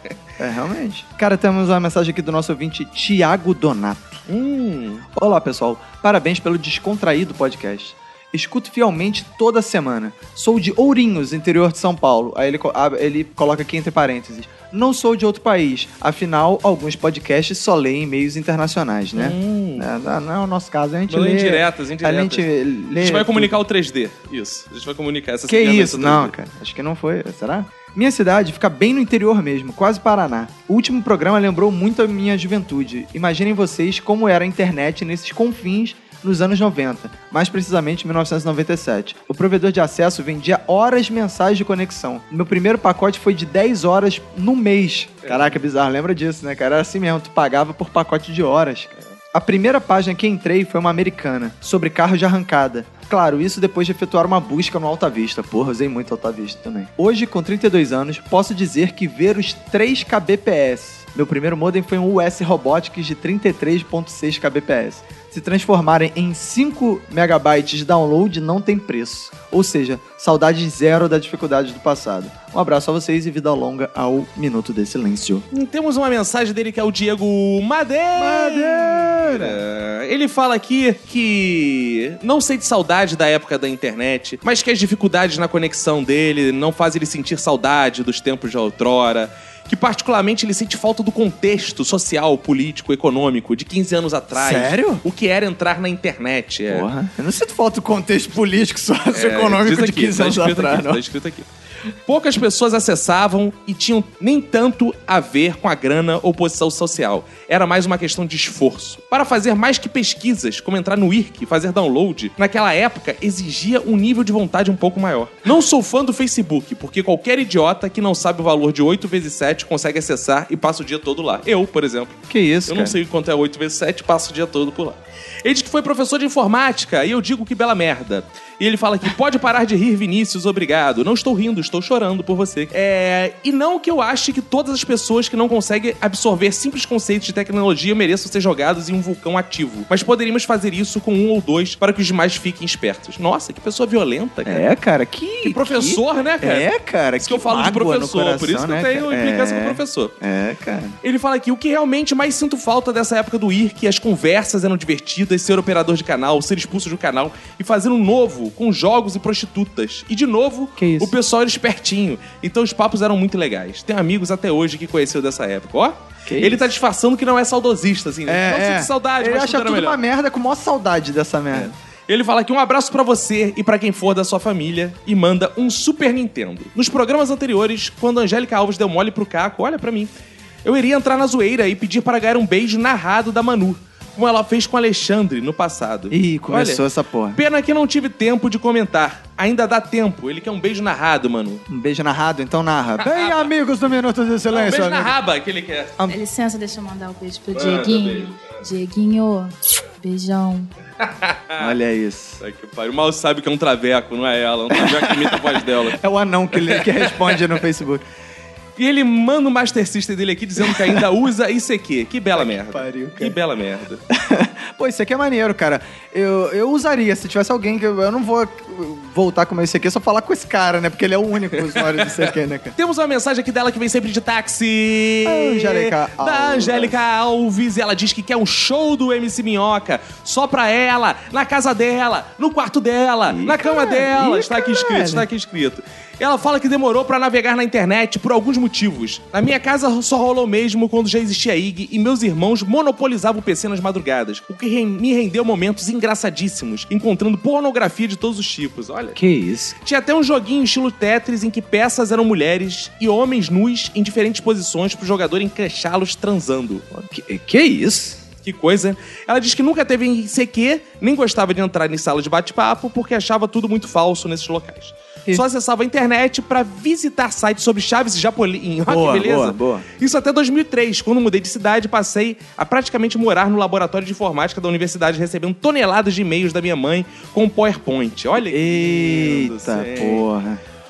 É, realmente. Cara, temos uma mensagem aqui do nosso ouvinte, Tiago Donato. Hum. Olá, pessoal. Parabéns pelo descontraído podcast. Escuto fielmente toda semana. Sou de Ourinhos, interior de São Paulo. Aí ele, co- ah, ele coloca aqui entre parênteses. Não sou de outro país. Afinal, alguns podcasts só leem e-mails internacionais, né? É, não, não é o nosso caso. A gente Mandou lê... indiretas, indiretas. A gente A lê... gente vai comunicar o 3D. Isso. A gente vai comunicar essa Que segmentação isso? 3D. Não, cara. Acho que não foi. Será? Minha cidade fica bem no interior mesmo, quase Paraná. O último programa lembrou muito a minha juventude. Imaginem vocês como era a internet nesses confins nos anos 90, mais precisamente em 1997. O provedor de acesso vendia horas mensais de conexão. Meu primeiro pacote foi de 10 horas no mês. Caraca, bizarro, lembra disso, né, cara? Era assim mesmo, tu pagava por pacote de horas, cara. A primeira página que entrei foi uma americana, sobre carro de arrancada. Claro, isso depois de efetuar uma busca no Alta Vista. Porra, usei muito Alta Vista também. Hoje, com 32 anos, posso dizer que ver os 3 kbps. Meu primeiro modem foi um US Robotics de 33.6 kbps. Se transformarem em 5 megabytes de download, não tem preço. Ou seja, saudade zero da dificuldade do passado. Um abraço a vocês e vida longa ao Minuto de Silêncio. Hum, Temos uma mensagem dele que é o Diego Madeira. Madeira! Ele fala aqui que não sente saudade da época da internet, mas que as dificuldades na conexão dele não fazem ele sentir saudade dos tempos de outrora. Que particularmente ele sente falta do contexto social, político, econômico de 15 anos atrás. Sério? O que era entrar na internet. É. Porra. Eu não sinto falta do contexto político, É, diz socioeconômico de aqui, 15 tá anos escrito atrás, aqui, não. tá escrito aqui. Poucas pessoas acessavam e tinham nem tanto a ver com a grana ou posição social. Era mais uma questão de esforço. Para fazer mais que pesquisas, como entrar no IRC e fazer download, naquela época exigia um nível de vontade um pouco maior. Não sou fã do Facebook, porque qualquer idiota que não sabe o valor de 8 vezes 7 consegue acessar e passa o dia todo lá. Eu, por exemplo. Que isso, Eu cara. não sei quanto é 8 vezes 7, passo o dia todo por lá. Ele diz que foi professor de informática, e eu digo que bela merda. E ele fala aqui: pode parar de rir, Vinícius, obrigado. Não estou rindo, estou chorando por você. É, e não que eu ache que todas as pessoas que não conseguem absorver simples conceitos de tecnologia mereçam ser jogadas em um vulcão ativo. Mas poderíamos fazer isso com um ou dois para que os demais fiquem espertos. Nossa, que pessoa violenta, cara. É, cara, que. Que professor, né, cara? É, cara. Isso que eu falo de mágoa no professor, por isso que eu né, tenho cara? implicância É. com o professor. É, cara. Ele fala aqui, o que realmente mais sinto falta dessa época do IRC, é as conversas eram divertidas, ser operador de canal, ser expulso do canal e fazer um novo com jogos e prostitutas. E de novo, Que isso? o pessoal era espertinho, então os papos eram muito legais. Tem amigos até hoje que conheceu dessa época, ó. Que ele isso? É, tá disfarçando que não é saudosista, assim. né? não sinto saudade, Ele mas acha tudo era tudo melhor. É. uma merda com maior saudade dessa merda. Ele fala aqui um abraço pra você e pra quem for da sua família e manda um Super Nintendo. Nos programas anteriores, quando a Angélica Alves deu mole pro Caco, olha pra mim, eu iria entrar na zoeira e pedir para ganhar um beijo narrado da Manu, como ela fez com Alexandre no passado. Ih, começou assim. Olha, essa porra. Pena que não tive tempo de comentar. Ainda dá tempo. Ele quer um beijo narrado, Manu. Um beijo narrado, então narra. Bem, amigos do Minuto do Um Silêncio. beijo na amigo. raba que ele quer. Dá Licença, deixa eu mandar um beijo pro Manda Dieguinho. Dieguinho, beijão. Olha isso. Ai, que pariu. Mal sabe que é um traveco, não é ela. Um traveco que imita a voz dela. É o anão que, lê- que responde no Facebook. E ele manda o Master System dele aqui dizendo que ainda usa ICQ. Que bela merda. pariu, cara. que bela merda. Pô, isso aqui é maneiro, cara. Eu, eu usaria, se tivesse alguém que eu, eu não vou voltar com o meu ICQ, é só falar com esse cara, né? Porque ele é o único usuário do ICQ, né, cara? Temos uma mensagem aqui dela que vem sempre de táxi. Angélica Da Alves. Angélica Alves. E ela diz que quer um show do MC Minhoca só pra ela, na casa dela, no quarto dela, na cama dela. ih, está aqui escrito, caralho. está aqui escrito. Ela fala que demorou pra navegar na internet por alguns motivos. Na minha casa só rolou mesmo quando já existia IG e meus irmãos monopolizavam o PC nas madrugadas, o que re- me rendeu momentos engraçadíssimos, encontrando pornografia de todos os tipos. Olha. Que isso? Tinha até um joguinho estilo Tetris em que peças eram mulheres e homens nus em diferentes posições pro jogador encaixá-los transando. Que, que isso? Que coisa. Ela diz que nunca teve em CQ, nem gostava de entrar em sala de bate-papo porque achava tudo muito falso nesses locais. E- Só acessava a internet pra visitar sites sobre Chaves e Japolim. Olha Boa, que beleza. boa, boa. Isso até 2003, quando mudei de cidade, passei a praticamente morar no laboratório de informática da universidade, recebendo toneladas de e-mails da minha mãe com PowerPoint. Olha que lindo, Eita gente. porra.